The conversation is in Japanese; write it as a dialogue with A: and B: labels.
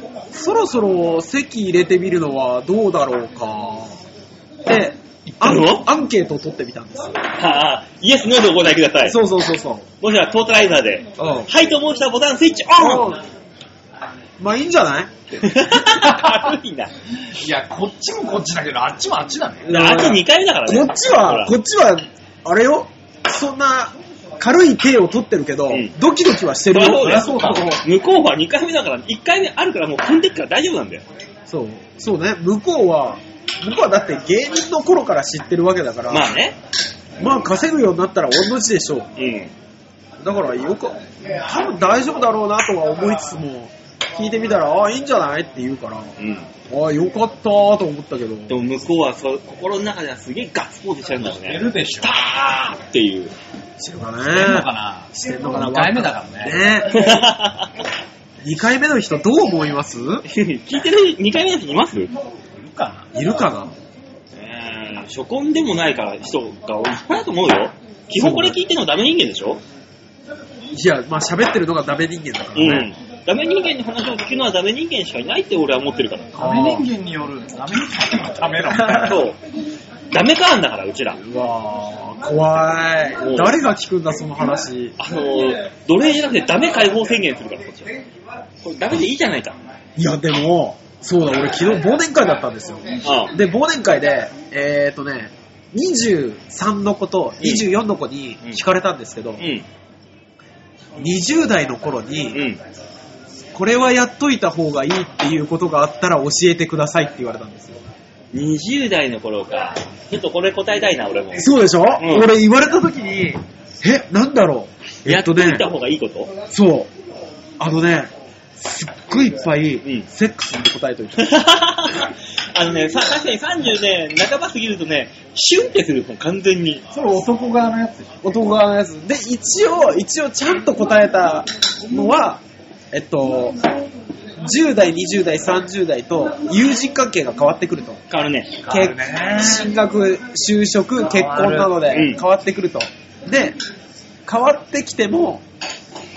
A: そろそろ席入れてみるのはどうだろうか。で、ア
B: 言った
A: ン
B: の
A: アンケートを取ってみたんですよ。
B: はあ、イエス、ノーでお答えください。
A: そうそうそうそう。
B: もしくはトータライザーで。
A: うん。
B: はいと思う人はボタンスイッチオン
A: あまあいいんじゃない
B: 軽いな。
C: いや、こっちもこっちだけど、あっちもあっちだね。
B: あと2回だからね。
A: こっちは、こ
B: ほら
A: っちは、あれよ、そんな軽い手を取ってるけど、
B: うん
A: ドキドキはしてるよ。
B: そりゃそう
C: だ
B: 向こうは2回目だから、1回目あるからもう飛んでっから大丈夫なんだよ。
A: そう、そうね、向こうは、向こうはだって芸人の頃から知ってるわけだから、
B: まあね。
A: まあ稼ぐようになったら同じでしょう。
B: うん。
A: だからよく、多分大丈夫だろうなとは思いつつも、聞いてみたら、ああ、いいんじゃないって言うから、
B: うん。
A: ああ、よかったーと思ったけど。
B: でも向こうはそう心の中ではすげえガッツポーズしちゃうんだろう
C: 出
B: ね。
C: るでしょ。
B: あーっていう。
A: してるか
C: 出るの
A: ね。
C: かな
A: してるのかな
C: 2回目だからね。
A: ね2回目の人どう思います
B: 聞いてる2回目の人います
C: いるか
A: いるかな
B: うん初婚でもないから人が多いなと思うよ。基本これ聞いてるのダメ人間でしょ
A: いや、まあ喋ってるのがダメ人間だか
B: う
A: らね。
B: ん。ダメ人間に話を聞くのはダメ人間しかいないって俺は思ってるから。
C: なダメ人間による、ダメ人間のた めだ
B: そ
C: もん。
B: う。ダメかんだから、うちら。
A: うわー、怖い
B: うん。
A: 誰が聞くんだ、その話。
B: あのー、奴隷じゃなくてダメ解放宣言するから、こっちは。これダメでいいじゃないか。
A: いや、でも、そうだ、俺昨日忘年会だったんですよ。
B: ああ
A: で、忘年会で、えーっとね、23の子と24の子に聞かれたんですけど
B: う、ん。
A: 20代の頃
B: う
A: に、
B: ん。
A: これはやっといた方がいいっていうことがあったら教えてくださいって言われたんですよ。
B: 20代の頃か。ちょっとこれ答えたいな、俺も。
A: そうでしょ、
B: ん
A: 俺言われた時に、え、なんだろう
B: やっとい
A: ね、
B: た方がいいこと
A: そう。あのね、すっごいいっぱ
B: う
A: い
B: ん、
A: セックスって答えといて。
B: あのね、さ、確かに30ね、半ば過ぎるとね、シュンってするもん、完全に。
C: それ男側のやつでしょ。
A: 男側のやつ。で、一応、一応ちゃんと答えたのは、えっと、10代、20代、30代と友人関係が変わってくると。
B: 変わるね。
C: 変わるね
A: 結進学、就職、結婚なの
B: 変わるう
A: で
B: ん
A: 変わってくると。で、変わってきても、